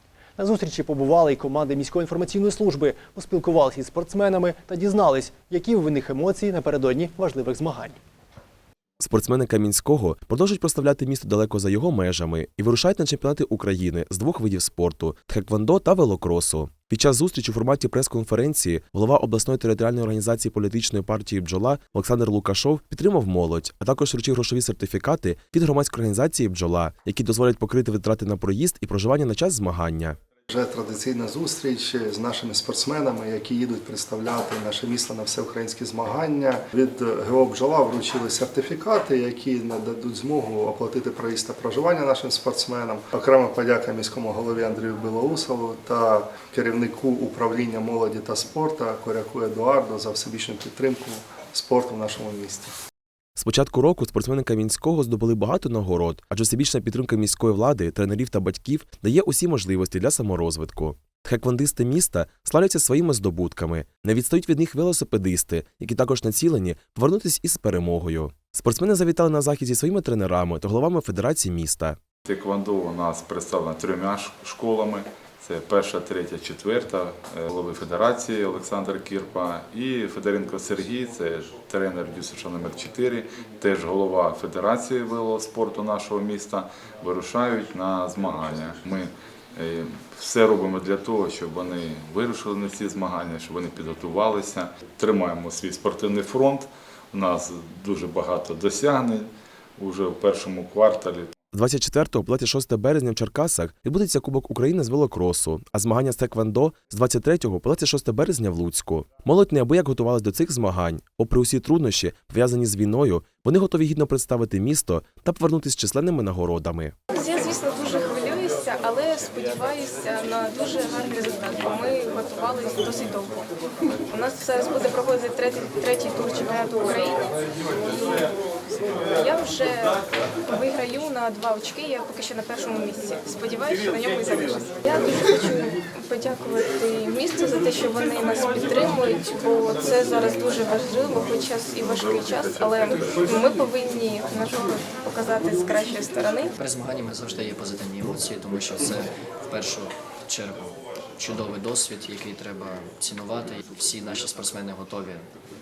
На зустрічі побували і команди міської інформаційної служби, поспілкувалися із спортсменами та дізнались, які в них емоції напередодні важливих змагань. Спортсмени Камінського продовжують проставляти місто далеко за його межами і вирушають на чемпіонати України з двох видів спорту тхеквондо та велокросу. Під час зустрічі у форматі прес-конференції голова обласної територіальної організації політичної партії Бджола Олександр Лукашов підтримав молодь, а також вручив грошові сертифікати від громадської організації Бджола, які дозволять покрити витрати на проїзд і проживання на час змагання. Вже традиційна зустріч з нашими спортсменами, які їдуть представляти наше місто на всеукраїнські змагання. Від ГО «Бджола» вручили сертифікати, які нададуть змогу оплатити проїзд та проживання нашим спортсменам. Окрема подяка міському голові Андрію Білоусову та керівнику управління молоді та спорту Коряку Едуарду за всебічну підтримку спорту в нашому місті. З початку року спортсмени Камінського здобули багато нагород, адже всебічна підтримка міської влади, тренерів та батьків дає усі можливості для саморозвитку. Тхеквондисти міста славляться своїми здобутками. Не відстають від них велосипедисти, які також націлені повернутися із перемогою. Спортсмени завітали на захід зі своїми тренерами та головами федерації міста. Теквондо у нас представлено трьома школами. Це перша, третя, четверта, е, голови федерації Олександр Кірпа і Федоренко Сергій, це тренер ДЮСШ номер 4 теж голова Федерації велоспорту нашого міста, вирушають на змагання. Ми е, все робимо для того, щоб вони вирушили на ці змагання, щоб вони підготувалися. Тримаємо свій спортивний фронт. У нас дуже багато досягнень уже в першому кварталі. З 24 по 26 березня в Черкасах відбудеться Кубок України з велокросу, а змагання з Теквендо з 23 по 26 березня в Луцьку. Молодь неабияк готувалась до цих змагань. Попри усі труднощі, пов'язані з війною, вони готові гідно представити місто та повернутися з численними нагородами. Я, звісно, дуже хвилююся, але сподіваюся на дуже гарний результат, бо ми готувалися досить довго. У нас зараз буде проходити третій, третій тур чемпіонату України. Я вже виграю на два очки, я поки що на першому місці. Сподіваюся, на ньому і залишусь. Я дуже хочу подякувати місту за те, що вони нас підтримують, бо це зараз дуже важливо, хоч і важкий час, але ми повинні нашого показати з кращої сторони. Перед змаганнями завжди є позитивні емоції, тому що це в першу чергу чудовий досвід, який треба цінувати. Всі наші спортсмени готові